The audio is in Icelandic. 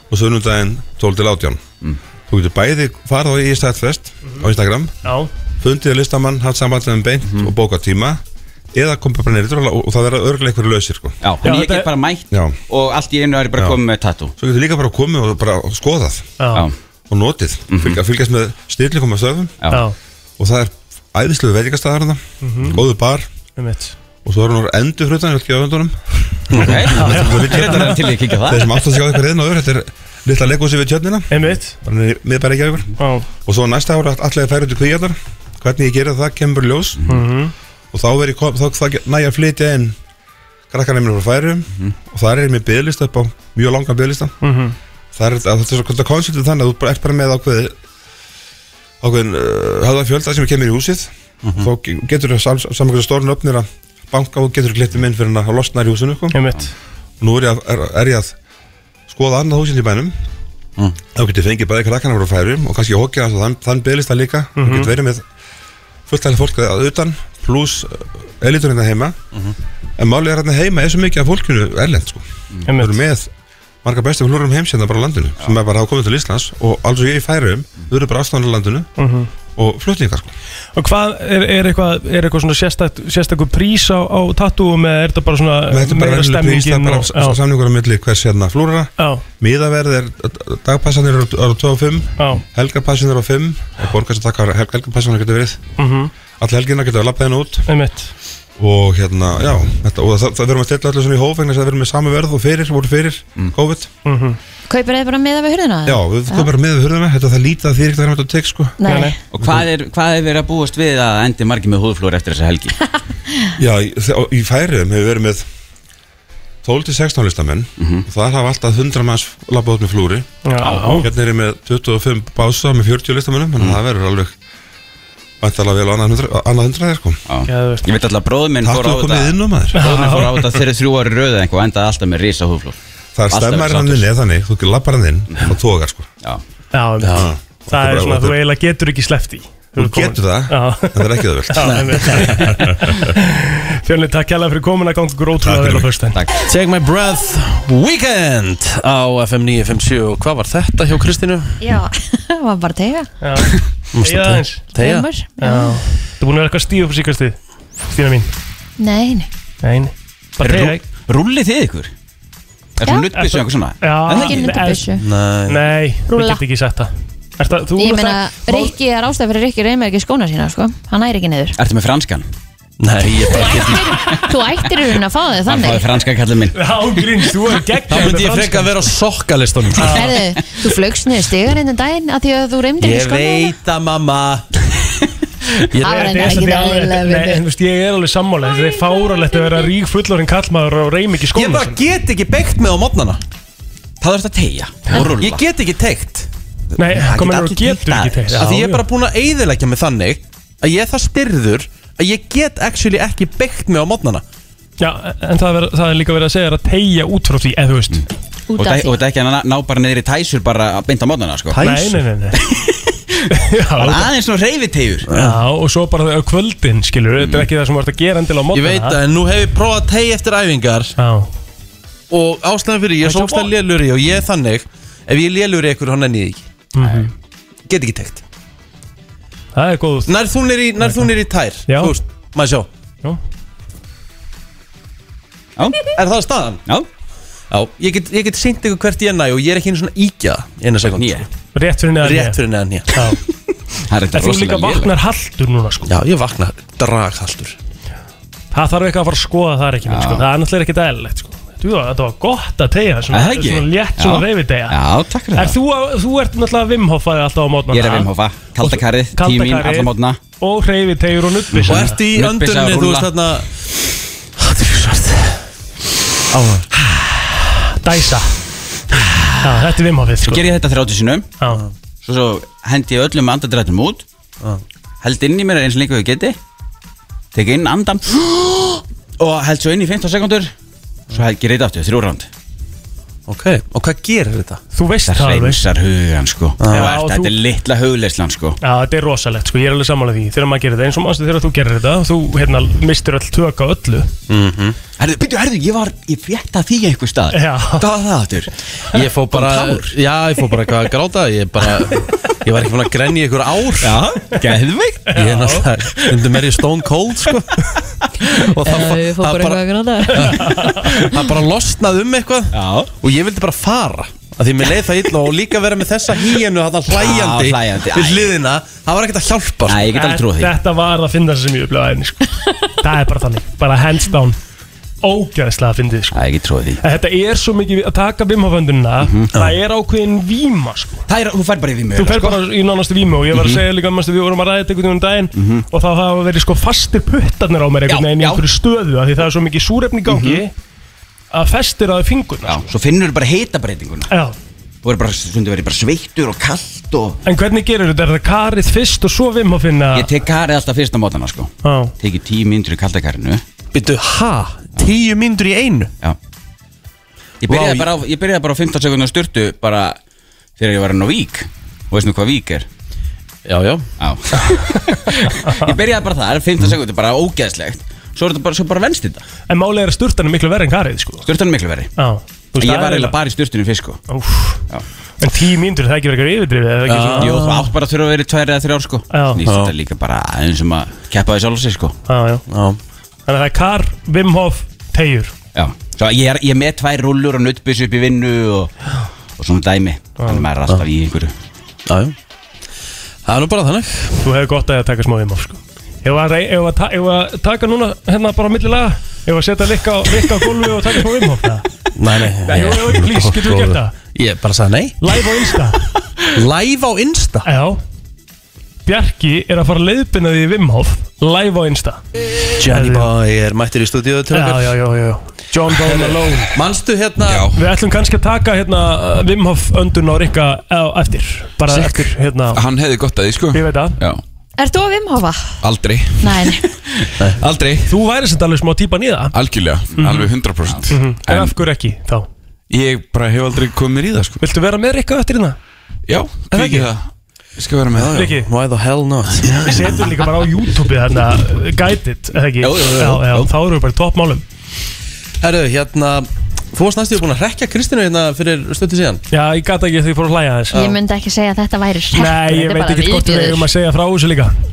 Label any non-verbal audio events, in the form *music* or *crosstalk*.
og sunnudaginn 12 til 18 þú getur bæði farið á í Stæðfest Mhm. á Instagram, Já, fundið listamann haft samband með þeim beint og bókað tíma eða komið bara neyri og, og það verða örglega einhverju lausir sko. Já, Já, en ég þetta er- get bara mætt Já. og allt í einu er ég bara Já. komið með tattoo svo getur líka bara komið og bara skoðað já, Já, Mhm. og notið, mm fylgjast með styrlikum og stöfum já, já, og það er æðislegu veitingastæðarna mm Mhm. góðu bar einmitt og svo er hún endur hrutan í öllkjöðavöndunum *laughs* ok Þetta er þetta til ég kíkja á þeir það sem átt að sjá eitthvað reyðin og öður þetta er litla leikúsi við tjörnina Einmitt, bara niður miðbæri ekki já, og svo næsta ára allir færi út í kvíjarnar hvernig ég gera það kemur ljós Mhm. og þá verið kom, þá, þá næja að flytja inn krakkarna mér frá færum Mhm. og það er ég með bygglista upp á mjög langan bygglista Mhm. það er að þetta er svona konsultið þannig að þú bara ert bara með ákveði ákveðin uh, höfða fjölda sem kemur í húsið þá ge- getur það sam, saman hverju stórn öfnir að banka og getur glittum inn fyrir hann að losna í húsinu kom. einmitt nú er ég að, er, er ég að skoða annað húsinn í bænum þá getur fengið bæði krakkana frá færum og kannski hókja hans og þann, þann bygglista líka mm getur verið með fullt af fólk að utan pluss eliturinn það heima en málið er hérna heima er svo mikið af fólkinu erlend sko við erum Einmitt, með marga bestu flórum heimsenda hérna bara á landinu sem er bara hafa komið til Íslands og alls og ég í færum við erum bara afstæðan á landinu Mhm. og flutningar sko og hvað er, er, eitthvað, er eitthvað svona sérstakt, sérstakur prís á, á tattoo með er þetta bara svona þetta er bara meira venjuleg prís, það er stemmingin bara og- s- samningur á milli hvers hérna flúrara Já, miðaverð er, dagpassanir eru eru á 2 og 5 já, helgarpassanir á 5 og borgar sem takkar helgarpassanir getur verið mhm, all helgina getur að lappa henni út einmitt og hérna, já, þetta, og það, það verðum að stilla allir svona í hóf vegna þess að það verðum með samu verð og fyrir, voru fyrir Mm. COVID, Mhm. Kaupir þið bara meða við hurðina? já, við komum bara með við hurðina, þetta er það lítið að því ekkert að verðum að tek sko Nei, Nei, nei. Og hvað er, hvað er verið að búast við að endi margi með húðflór eftir þessa helgi? Já, í, þe- í færiðum hefur verið með 12-16 listamenn og þar hafa alltaf 100 manns labbað út með flúri Já, já, Hérna er ég með 25 bása með 40 listamennum þannig að það verður alveg vantalega vel á annað 100 annað sko. 100 þér kom Já. geðvögt Ég veit alltaf að bróður minn Takk fór á fyrir að komið þetta inn á maður Bróður minn fór á þetta þegar þrjú ári röðu eitthvað og endaði alltaf með risa húðflór Það er Alltaf stemmar verið hann sáttur. inn eða þannig, þú labbar hann inn og tókar sko Já, Já, einmitt. Ah, Þetta það bara- er svona, þetta- þú eiginlega getur ekki sleppt í Þú getur það, Já. en það er ekki það vel Fjölni, takk kjærlega fyrir komin að ganga Takk grótrúlega fyrir vel á mig. föstudaginn takk Take my breath Weekend á FM 957 og hvað var þetta hjá Kristínu? Já, *laughs* var bara tega Já. Eyja aðeins. Tegja Reimur. Já. Þú búin að vera eitthvað stíð upp á síkastið Stína mín Nei, nei Nein Rú, Rúllið þið ykkur? Er það nuttbyssu eitthvað svona? Já, Er það Ekki nuddbyssu. Nei. Nei, ég Rúlla. get ekki sagt það Er það, þú Ég ert meina, að- Rikki er ástæð fyrir Rikki reymir ekki skóna sína, sko Hann æri ekki niður Ertu með franskan? Nei, ég bara get hérna. Þú ættir í raunin að fá þig Hann fáið þannig franska kallið minn Já, grins, þú er gegn Þá myndi ég frekka að vera á sokkalistunum sko. Herðu, þú flögst niður stigar einn daginn að því að þú reymdir ekki Ég skóna þína veit að mamma *laughs* Ég hérna. Þetta er samt Það var reyna ekki í alveg- dæla Nei, en þú veist, ég er alveg sammála Þetta er fáralegt að vera rík fullorinn kallmaður og reym ekki Ég skóna bara get ekki beikt með á mótnana Það þarf þetta að tegja og rúlla Ég get ekki teikt Nei, Það komið geta og allir getur teygt ekki teygt aðeins. Af því ég er bara búin að eyðileggja mig þannig Að ég er það styrður Að ég get actually ekki beikt mig á mótnana Já, en það, ver, það er líka verið að segja þér að tegja út frá því, eða þú Mm. veist Og út af þetta- og því þetta ekki að ná- ná bara niður í tæsur bara að bynda mótnana sko Nei, nei, nei, nei Bara Já, Aðeins svona reyfitegjur já, og svo bara þau á kvöldin, skilur Þetta er ekki það sem þú ert að gera endilega á Mm. Ég mótana veit að en nú hef ég prófað að tegi eftir æfingar Já, Og ástæðan fyrir, ég er svo ógstæðan lélur í Og ég er þannig, ef ég lélur í ykkur hann enni ég ekki Mhm. Get ekki teikt það er góð Nær þú nýr í, nær þú nýr í tær Já. Þú veist, maður sjá Já. Já. Er það staðan? Já, Já, ég get, ég get sýnt ykkur hvert ég næ og ég er ekki einu svona íkja einu sekund nýja Rétt fyrir neðan Rétt fyrir neðan ég Já, Það er en þetta þú líka rosalega lélega vaknar haldur núna, sko Já, ég vakna draghaldur Það þarf eitthvað að fara að skoða það er ekki minn, sko Það er náttúrulega ekki dæðilegt, sko Þú, þetta var gott að tegja svona, Er það ekki? svona létt, svona Já. reyfitegja Já, takk fyrir Er það þú, að- þú ert náttúrulega vimhoffaði alltaf á mótnana Ég er að vimhofa Kaldakarið, tímin, Kaldakarið. alla mótna Og hreyfitegjur og nuttbis Og ertu í Nubbis öndunni, að þú rúlla. veist þarna Þetta er svart Áður Dæsa Já, þetta er vimhofið, Svo sko ger ég þetta 30 sinum Já, Svo svo hendi ég öllum andadrættum út Held inn í mér eins og líka við geti Tek inn andan *gasps* Og held svo inn í 15 sekundur Svo held ég reyta aftur, þrjú ránd Ok, og hvað gerir þetta? þú veist Það það alveg reynsar hugan sko Já, Já, og Þetta þú- er litla hugleislan sko Já, þetta er rosalegt, sko, ég er alveg sammála því Þegar maður gerir þetta, eins og mannstu þegar þú gerir þetta Þú, hérna, mistur öll tök á öllu Mhm. Herðu, byrju, herðu, ég var Ég frétta því einhver stað Já. Hvað var það aftur? Ég fó bara Kom tár? Já, ég fó bara eitthvað að gráta Ég bara Ég var ekki fann að grenja ykkur ár Já, geðveikt Ég er náttúrulega Undum er ég stone cold, sko *laughs* Og það, Já, ég fór bara eitthvað að gráta. það bara losnaði um eitthvað Já og ég vildi bara fara að því mér leið það illa og líka vera með þessa híinu þarna hlæjandi, Já, hlæjandi, æ. við hliðina það var ekkert að hjálpa Nei, sko. ég get alveg trúið því Þetta var það að finna sem ég upplega aðeins *laughs* sko. Það er bara þannig, bara hands down Ógæðslega að finna þið sko. Það er ekki trúið því Mhm. En Þetta er svo mikið að taka vimhaföndunina Það er ákveðin víma sko. Það er, þú fær bara í sko. vimmu Þú fer bara í nánastu víma og ég Mhm. var að segja líka manstu, Við vorum að ræða þetta einhvern veginn um daginn Og það hafa verið sko fastir puttarnir á mér einhvern Já, veginn í já. Mhm. einhverju stöðu af Því það er svo mikið súrefni í gangi Að festir á því fingurna Já, svo finnur þú bara heitabreytinguna Já, Þú verður bara, stundu verður bara sveittur og kallt og en hvernig gerur þetta? Er það karið fyrst og svo vimhafinna? Ég tek karið alltaf fyrst á mótana sko Já, Tekið tíu myndur í kaldakarinu Býttu, ha? Tíu myndur í einu? Já Ég Vá, byrjaði, bara, á, ég byrjaði bara á 15 sekundar styrtu bara þegar ég var enn á vík og veistu nú hvað vík er Já, já Já *laughs* Ég byrjaði bara þar, 15 sekundur, bara ógeðslegt Svo er þetta bara, svo bara venst þetta en málega er að sturtan er miklu verri en karið sko. Styrtan er miklu verri Já, þú það Ég er var eiginlega bara í styrtunum fyrst sko Úf, Já. en tíu mínútur það er ekki verið eitthvað yfirdrifið eða ekki svona- Jú, þú átt bara að þurfa að vera í tvær eða þrjár sko Já. Snýst þetta líka bara aðeins um að keppa því sjálf sig sko Já, já. Já, Þannig að það er kar, Wim Hof, tegjur Já, svo ég er, ég er með tvær rullur og nuttbissu upp í vinnu og, og svona dæmi Þannig að maður er alltaf í einhverju já, já Það er nú bara þannig Þú hefur gott að því að taka smá Wim Hof sko. Ef að, rey- ef, að ta, ef að taka núna hérna bara á millilaga Ef að setja likka, likka á gólfi og taka smá Wim Hof *laughs* eða? Nei, nei, Nei, jú, jú, please, getur þú gert það? Ég bara sagði nei Live á Insta Live á Insta Já Bjarki er að fara að leiðbina því í Wim Hof Live á Insta Johnny Já, já. Boy er mættir í stúdíu til Já, já, já, okkar já John *laughs* Bone Alone Manstu hérna Já. Við ætlum kannski að taka hérna uh, Wim Hof öndun á Rikka á eftir Bara eftir hérna Hann hefði gott að því sko Ég veit að Já, Ert þú að vimhofa? aldrei Nei, nei. Aldrei Þú væri sem alveg smá Mhm. típan í það Algjörlega, alveg 100% En En af hverju ekki þá? ég bara hef aldrei komið mér í það sko Viltu vera með Rikka á eftir hérna? Já, það hvað ekki ekki? það? Ég skal vera með það Rikki, Why the hell not? við setjum líka bara á YouTube þarna uh, Guided, eða ekki? Jú, jú, jú, já, jú. já, Þá erum við bara í toppmálum Herru, hérna Þú varst næstu búin að rekja Kristina hérna fyrir stöttu síðan Já, ég gata ekki því að ég fór að hlæja þess ég myndi ekki segja að þetta væri hrekkur Nei, ég þetta er veit bara ekki hvort við viðbjöður. eigum að segja frá þessu líka